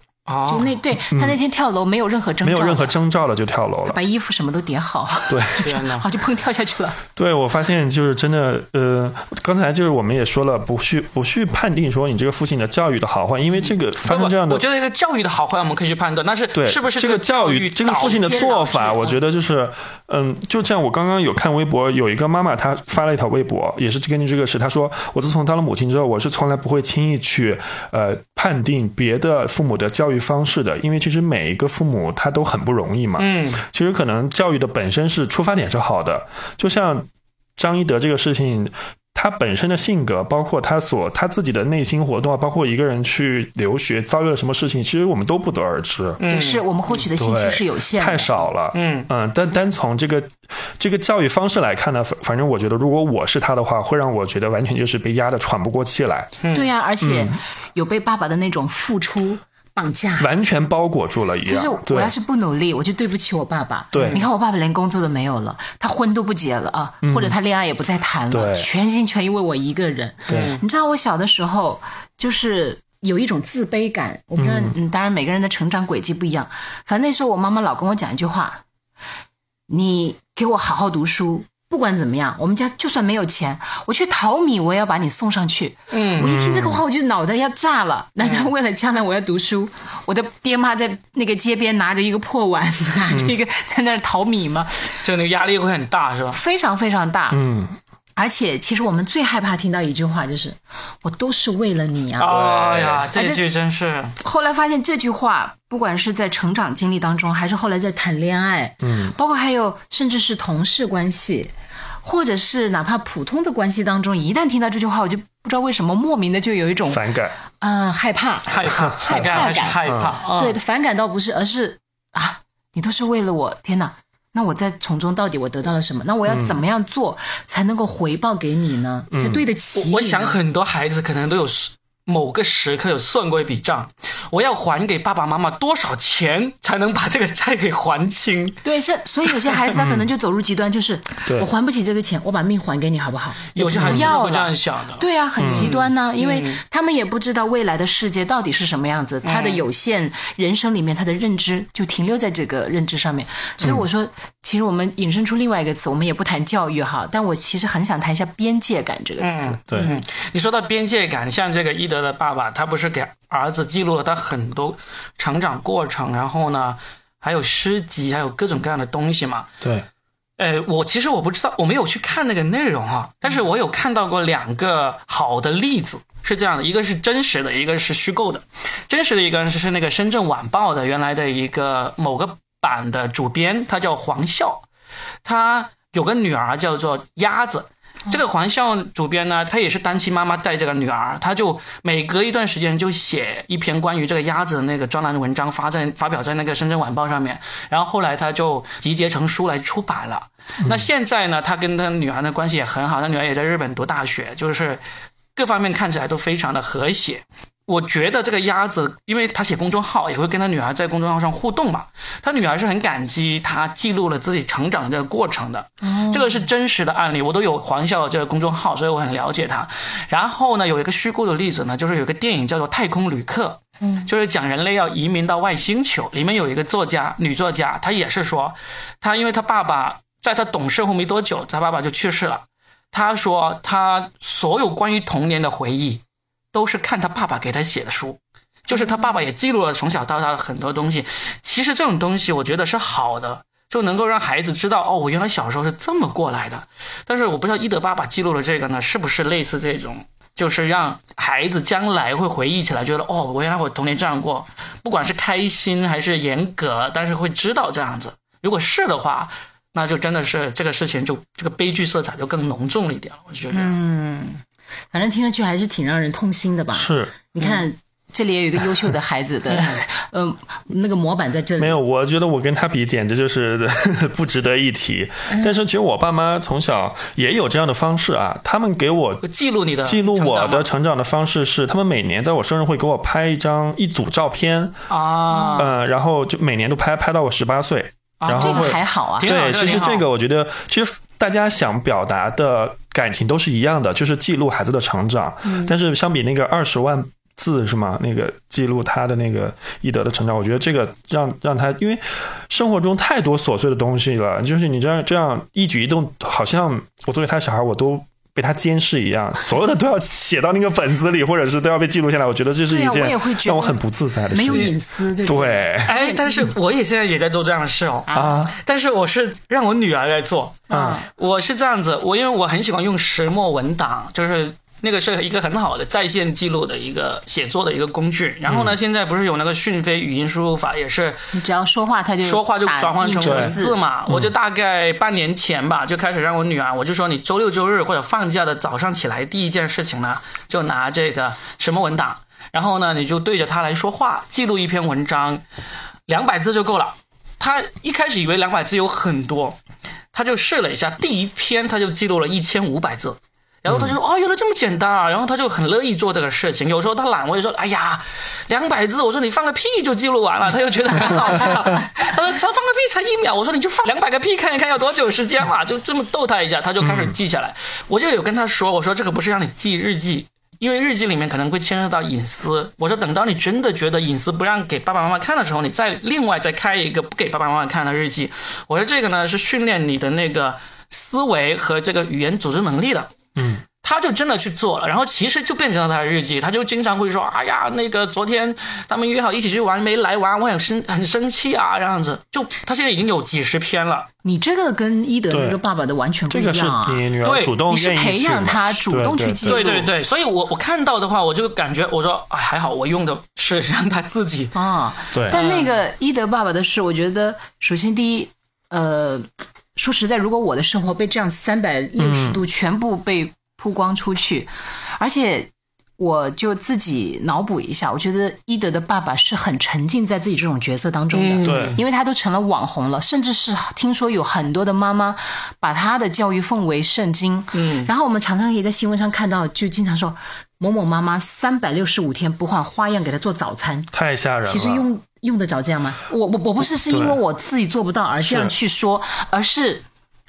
就哦，那对他那天跳楼没有任何征嗯没兆，有任何，征兆了就跳楼了。把衣服什么都叠好，对，天 哪！好就砰跳下去了。对，我发现就是真的，呃，刚才就是我们也说了，不去不去判定说你这个父亲的教育的好坏，因为这个发生这样不的我觉得一个教育的好坏，我们可以去判断，但是对，是不是这个教育这个父亲的做法，我觉得就是，嗯，就像我刚刚有看微博，有一个妈妈她发了一条微博，也是根据这个事，她说我自从当了母亲之后，我是从来不会轻易去呃判定别的父母的教育方式的，因为其实每一个父母他都很不容易嘛。嗯，其实可能教育的本身是出发点是好的，就像张一德这个事情。他本身的性格，包括他所他自己的内心活动啊，包括一个人去留学遭遇了什么事情，其实我们都不得而知。也是我们获取的信息嗯对是有限太的。少了。嗯但单从这个这个教育方式来看呢，反反正我觉得，如果我是他的话，会让我觉得完全就是被压得喘不过气来， 对呀、而且嗯有被爸爸的那种付出绑架。完全包裹住了一其实样。哎对我要是不努力，我就对不起我爸爸。对嗯你看我爸爸连工作都没有了，他婚都不结了啊，或者他恋爱也不再谈了，对全心全意为我一个人。对，你知道我小的时候就是。有一种自卑感，我不知道，嗯，当然每个人的成长轨迹不一样。反正那时候我妈妈老跟我讲一句话：“你给我好好读书，不管怎么样，我们家就算没有钱，我去淘米，我也要把你送上去。嗯，我一听这个话，我就脑袋要炸了。难道为了将来我要读书，我的爹妈在那个街边拿着一个破碗， 拿着一个在那儿淘米吗？就那个压力会很大，是吧？非常非常大。嗯，而且，其实我们最害怕听到一句话，就是“我都是为了你啊”。哎呀，这这句真是后来发现这句话，不管是在成长经历当中，还是后来在谈恋爱，嗯，包括还有甚至是同事关系，或者是哪怕普通的关系当中，一旦听到这句话，我就不知道为什么莫名的就有一种反感，嗯、呃害怕，害怕，哎害怕感还是感害怕嗯啊？对，反感倒不是，而是啊，你都是为了我，天哪！那我在从中到底我得到了什么？那我嗯要怎么样做才能够回报给你呢？才对得起你我我呢想很多孩子可能都有时某个时刻有算过一笔账，我要还给爸爸妈妈多少钱才能把这个债给还清？对，是，所以有些孩子他可嗯能就走入极端，就是对我还不起这个钱，我把命还给你好不好？有些孩子不要会这了样想的。对啊，很极端呢、因为他们也不知道未来的世界到底是什么样子，他的有限人生里面，他的认知就停留在这个认知上面。所以我说，其实我们引申出另外一个词，我们也不谈教育哈，但我其实很想谈一下边界感这个词。对，你说到边界感，像这个伊德的爸爸，他不是给儿子记录了他很多成长过程，然后呢，还有诗集，还有各种各样的东西嘛。对，呃，我其实我不知道，我没有去看那个内容哈，但是我有看到过两个好的例子，是这样的，一个是真实的，一个是虚构的。真实的一个是那个《深圳晚报》的原来的一个某个版的主编，他叫黄笑，他有个女儿叫做鸭子。这个黄笑主编呢，她也是单亲妈妈带这个女儿，她就每隔一段时间就写一篇关于这个鸭子的那个专栏文章，发在发表在那个《深圳晚报》上面。然后后来她就集结成书来出版了。那现在呢，她跟她女儿的关系也很好，她女儿也在日本读大学，就是各方面看起来都非常的和谐。我觉得这个鸭子，因为他写公众号，也会跟他女儿在公众号上互动嘛。他女儿是很感激他记录了自己成长的这个过程的。这个是真实的案例，我都有黄笑这个公众号，所以我很了解他。然后呢，有一个虚构的例子呢，就是有一个电影叫做《太空旅客》，就是讲人类要移民到外星球。里面有一个作家，女作家，她也是说，她因为她爸爸在她懂事后没多久，她爸爸就去世了。她说她所有关于童年的回忆，都是看她爸爸给她写的书。就是她爸爸也记录了从小到大的很多东西，其实这种东西我觉得是好的，就能够让孩子知道哦，我原来小时候是这么过来的。但是我不知道伊德爸爸记录了这个呢，是不是类似这种，就是让孩子将来会回忆起来，觉得哦，我原来我童年这样过，不管是开心还是严格，但是会知道这样子。如果是的话，那就真的是这个事情就这个悲剧色彩就更浓重了一点了，我觉得。嗯反正听上去还是挺让人痛心的吧？是你看。这里也有一个优秀的孩子的，呃，那个模板在这里。没有，我觉得我跟他比，简直就是 不值得一提。嗯但是其实我爸妈从小也有这样的方式啊，他们给我记录你的记录嗯成我长的吗成长的方式是，他们每年在我生日会给我拍一张一组照片，啊，呃，然后就每年都拍，拍到我十八岁，啊然这后个会还好啊，挺好对，这其实挺好这个我觉得，其实大家想表达的感情都是一样的，就是记录孩子的成长。嗯但是相比那个二十万字是吗？那个记录他的那个易德的成长，我觉得这个让让他，因为生活中太多琐碎的东西了，就是你这样这样一举一动，好像我作为他的小孩，我都。被他监视一样，所有的都要写到那个本子里，或者是都要被记录下来。我觉得这是对一啊件我也会觉得让我很不自在的事没情。有隐私，对不对？对哎，但是我也现在也在做这样的事哦，啊但是我是让我女儿来做，啊我是这样子，我因为我很喜欢用石墨文档，就是那个是一个很好的在线记录的一个写作的一个工具。然后呢，嗯现在不是有那个讯飞语音输入法，也是你只要说话，他就说话就打转换成印文字嘛。嗯我就大概半年前吧，就开始让我女儿，我就说你周六周日或者放假的早上起来，第一件事情呢，就拿这个什么文档，然后呢，你就对着它来说话，记录一篇文章，两百字就够了。她一开始以为两百字有很多，她就试了一下，第一篇她就记录了一千五百字。然后他就说：“哦，原来这么简单啊！”然后他就很乐意做这个事情。有时候他懒，我就说：“哎呀，两百字，我说你放个屁就记录完了。” 他又觉得很好笑。他说：“他放个屁才一秒。”我说：“你就放两百个屁看一看要多久时间嘛？”就这么逗他一下，他就开始记下来。我就有跟他说：“我说这个不是让你记日记。”因为日记里面可能会牵涉到隐私，我说等到你真的觉得隐私不让给爸爸妈妈看的时候，你再另外再开一个不给爸爸妈妈看的日记。我说这个呢是训练你的那个思维和这个语言组织能力的。嗯，他就真的去做了，然后其实就变成了他的日记。他就经常会说：“哎呀，那个昨天他们约好一起去玩，没来玩，我很生很生气啊。”这样子，就他现在已经有几十篇了。你这个跟伊德那对个爸爸的完全不这一个是样啊！你女儿对主动你是愿意培去养嘛她主对动去对记对对对对，所以我我看到的话，我就感觉我说：“哎，还好我用的是让他自己。啊，对但那个伊德爸爸的事，我觉得首先第一，呃，说实在，如果我的生活被这样三百六十度全部被曝光出去，而且我就自己脑补一下，我觉得伊德的爸爸是很沉浸在自己这种角色当中的。对因为他都成了网红了，甚至是听说有很多的妈妈把他的教育奉为圣经。嗯，然后我们常常也在新闻上看到，就经常说某某妈妈三百六十五天不换花样给他做早餐，太吓人了。其实 用用得着这样吗？我我我不是是因为对我自己做不到而这样是去说，而是